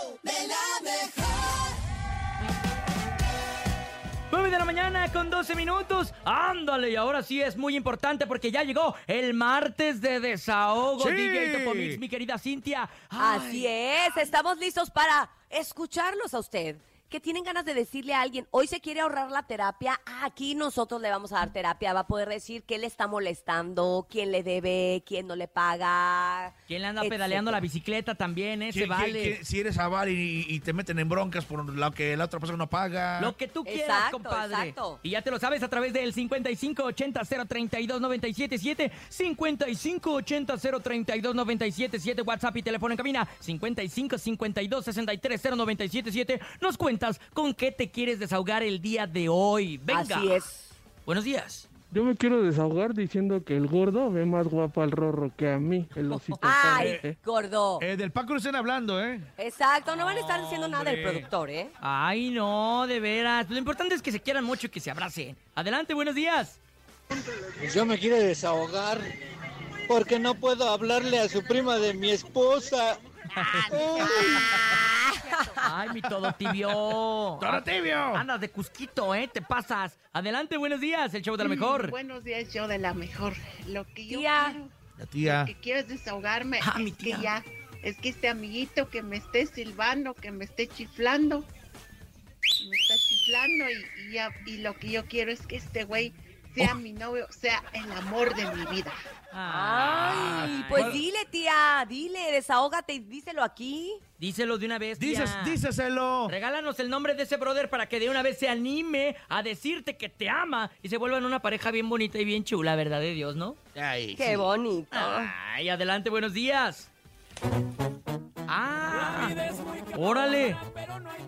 de la mejor. 9 de la mañana con 12 minutos. Ándale, y ahora sí es muy importante porque ya llegó el martes de desahogo, Sí. DJ Topomix, mi querida Cintia. Así es, estamos listos para escucharlos a usted. Que tienen ganas de decirle a alguien, hoy se quiere ahorrar la terapia, ah, aquí nosotros le vamos a dar terapia, va a poder decir qué le está molestando, quién le debe, quién no le paga. ¿Quién le anda pedaleando la etcétera. bicicleta también, eh? Se ¿Quién- quién- vale. quién- si eres aval y, y te meten en broncas por lo que la otra persona no paga. Lo que tú quieras, Exacto, compadre. exacto. Y ya te lo sabes a través del 5580-032-977, 5580-032-977, WhatsApp y teléfono en cabina, 5552-630977. Nos cuentas con qué te quieres desahogar el día de hoy. Venga. Así es. Buenos días. Yo me quiero desahogar diciendo que el gordo ve más guapo al rorro que a mí, el osito Ay, Pérez, ¿eh? gordo. Eh, del Paco no estén hablando, ¿eh? Exacto, no van a estar diciendo nada del Hombre. productor, ¿eh? Ay, no, de veras. Lo importante es que se quieran mucho y que se abracen. Adelante, buenos días. Pues Yo me quiero desahogar porque no puedo hablarle a su prima de mi esposa. Ay, mi todo tibio. ¡Toro tibio! Andas de cusquito, ¿eh? Te pasas. Adelante, buenos días. El show de la mejor. Mm, Pues, Buenos días, yo de la mejor. Lo que yo Tía. quiero, La tía. que quiero es desahogarme. Ah, mi es que tía. ya, es que este amiguito que me esté silbando, que me esté chiflando, me está chiflando y, y ya- y lo que yo quiero es que este güey sea mi novio, sea el amor de mi vida. Ay, pues Ay. dile, tía, dile, desahógate y díselo aquí. Díselo de una vez, tía. Dices, díceselo. Regálanos el nombre de ese brother para que de una vez se anime a decirte que te ama y se vuelvan una pareja bien bonita y bien chula, ¿verdad de Dios, no? Ay, Qué sí. bonito. Ah. Ay, adelante, buenos días. Ah, órale.